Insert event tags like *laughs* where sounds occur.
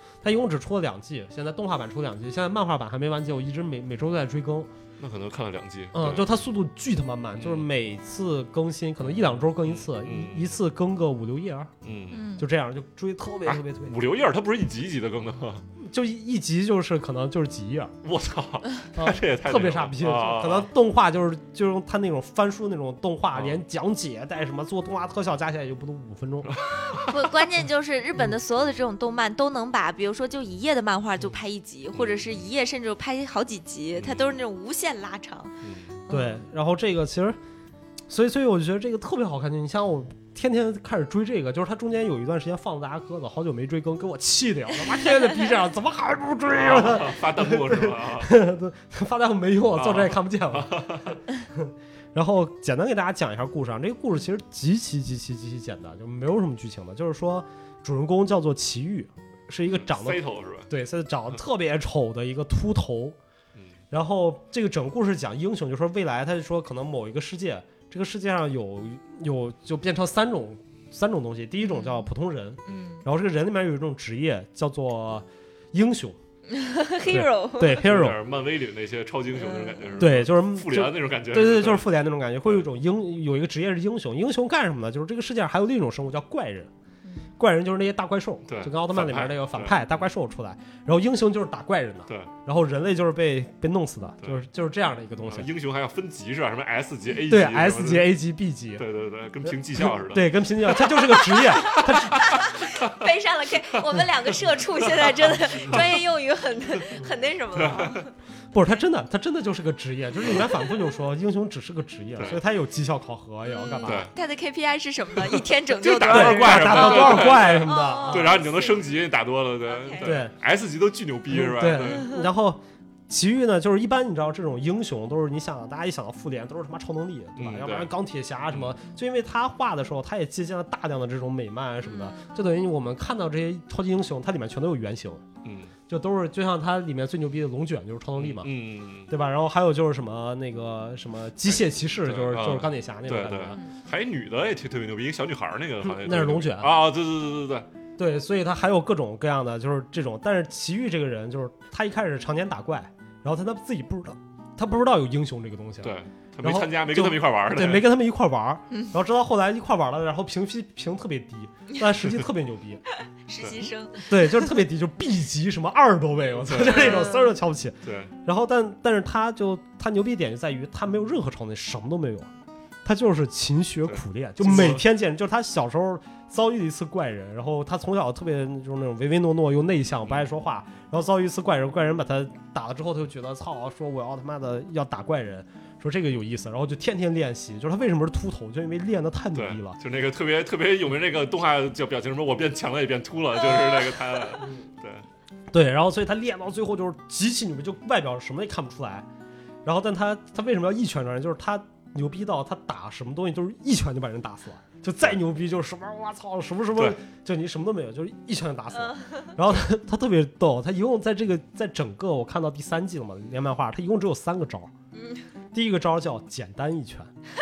他一共只出了两季，现在动画版出两季，现在漫画版还没完结，我一直每每周都在追更。那可能看了两季，嗯，就对它速度巨他妈慢，就是每次更新可能一两周更一次，嗯一一次更个五六页儿，嗯，嗯，就这样就追特别啊特别特别，五六页儿，它不是一集一集的更的吗？就一一集就是可能就是 *laughs* 几页嗯儿，我操，他 *laughs* 这也太特别那什傻么逼，了啊可能动画就是就用他那种翻书那种动画，啊连讲解带什么做动画特效加起来也就不到五分钟。不，关键就是日本的所有的这种动漫都能把，比如说就一页的漫画就拍一集，或者是一页甚至拍好几集，它都是那种无限拉长。嗯对，然后这个其实，所以所以我就觉得这个特别好看。就你像我天天开始追这个，就是它中间有一段时间放大家鸽子，好久没追更，给我气的呀！我他妈天天在 B 站，怎么还不追啊？ *laughs* 发弹幕是吧？啊发弹幕没用，啊作者也看不见了。 *laughs* 然后简单给大家讲一下故事啊，这个故事其实极其极其极其简单，就没有什么剧情的，就是说主人公叫做奇遇，是一个 *laughs* 长得塞头是吧？对，是长得特别丑的一个秃头，嗯然后这个整个故事讲英雄，就说未来，他就说可能某一个世界，这个世界上有有就变成三种三种东西，第一种叫普通人，嗯然后这个人里面有一种职业叫做英雄， ，Hero， *laughs* 对有 hero，点漫威里那些超级英雄那种感觉是吧？，呃对，就是复就联那种感觉，对对对，就是是复联那种感觉，会有一种英有一个职业是英雄，英雄干什么呢？就是这个世界上还有另一种生物叫怪人，怪人就是那些大怪兽，嗯对就跟奥特曼里面那个反反派派大怪兽出来，然后英雄就是打怪人的，对，然后人类就是被被弄死的，对就是就是这样的一个东西啊。英雄还要分级是吧？什么 S 级、A 级对什么的，S 级、A 级、B 级，对对对，跟评绩效似的。对，跟平级，它就是个职业， *laughs* 背上了 K，我们两个社畜现在真的专业用语很很那什么了。不是它真的，它真的就是个职业，就是里面反复就说英雄只是个职业，对所以它有绩效考核，也要干嘛对，他的 KPI 是什么呢？一天拯就救是打多多少少人？怪什达么到的多少怪什么哦的，对，然后你就能升级，你打多了，对 OK 对，S 级都巨牛逼是吧？对，对，然后。奇遇呢，就是一般你知道这种英雄都是你想，大家一想到复联都是他妈超能力，对吧？嗯要不然对嗯钢铁侠什么，就因为他画的时候，他也借鉴了大量的这种美漫啊什么的，就等于我们看到这些超级英雄，它里面全都有原型，嗯，就都是就像它里面最牛逼的龙卷就是超能力嘛，嗯，对吧？然后还有就是什么那个什么机械骑士，对就是嗯就是钢铁侠那种对感对觉，啊嗯还有一女的也挺特别牛逼，一个小女孩儿那个好像那是龙卷啊，对对对对对，对，所以他还有各种各样的就是这种。但是奇遇这个人，就是他一开始常年打怪，然后他他自己不知道，他不知道有英雄这个东西，对他没然后参加，没就跟他们一块玩儿的，对，没跟他们一块玩儿，然后直到后来一块玩了，然后评分评特别低，但实际特别牛逼， *laughs* 实习生， *laughs* 对，就是特别低，就是 B 级什么二十多位，我操，就对这种丝儿都瞧不起。对，然后但但是他就他牛逼点就在于他没有任何超能力，什么都没有，他就是勤学苦练，就对每天见人。就是他小时候遭遇了一次怪人，然后他从小特别就是那种唯唯诺诺又内向，不爱说嗯话，然后遭遇一次怪人，怪人把他打了之后，他就觉得操，说我要他妈的要打怪人。说这个有意思，然后就天天练习。就是他为什么是秃头，就因为练的太努对力了，。就那个特别特别有名那个动画叫表情什么，我变强了也变秃了，就是那个他，嗯对，对，然后所以他练到最后就是极其牛逼，就外表什么也看不出来。然后，但他他为什么要一拳让人？就是他牛逼到他打什么东西，就是一拳就把人打死了。就再牛逼，就是什么我操什么什么对，就你什么都没有，就是一拳就打死了。然后他他特别逗，他一共在这个在整个我看到第三季了嘛，连漫画，他一共只有三个招儿。第一个招儿叫简单一拳，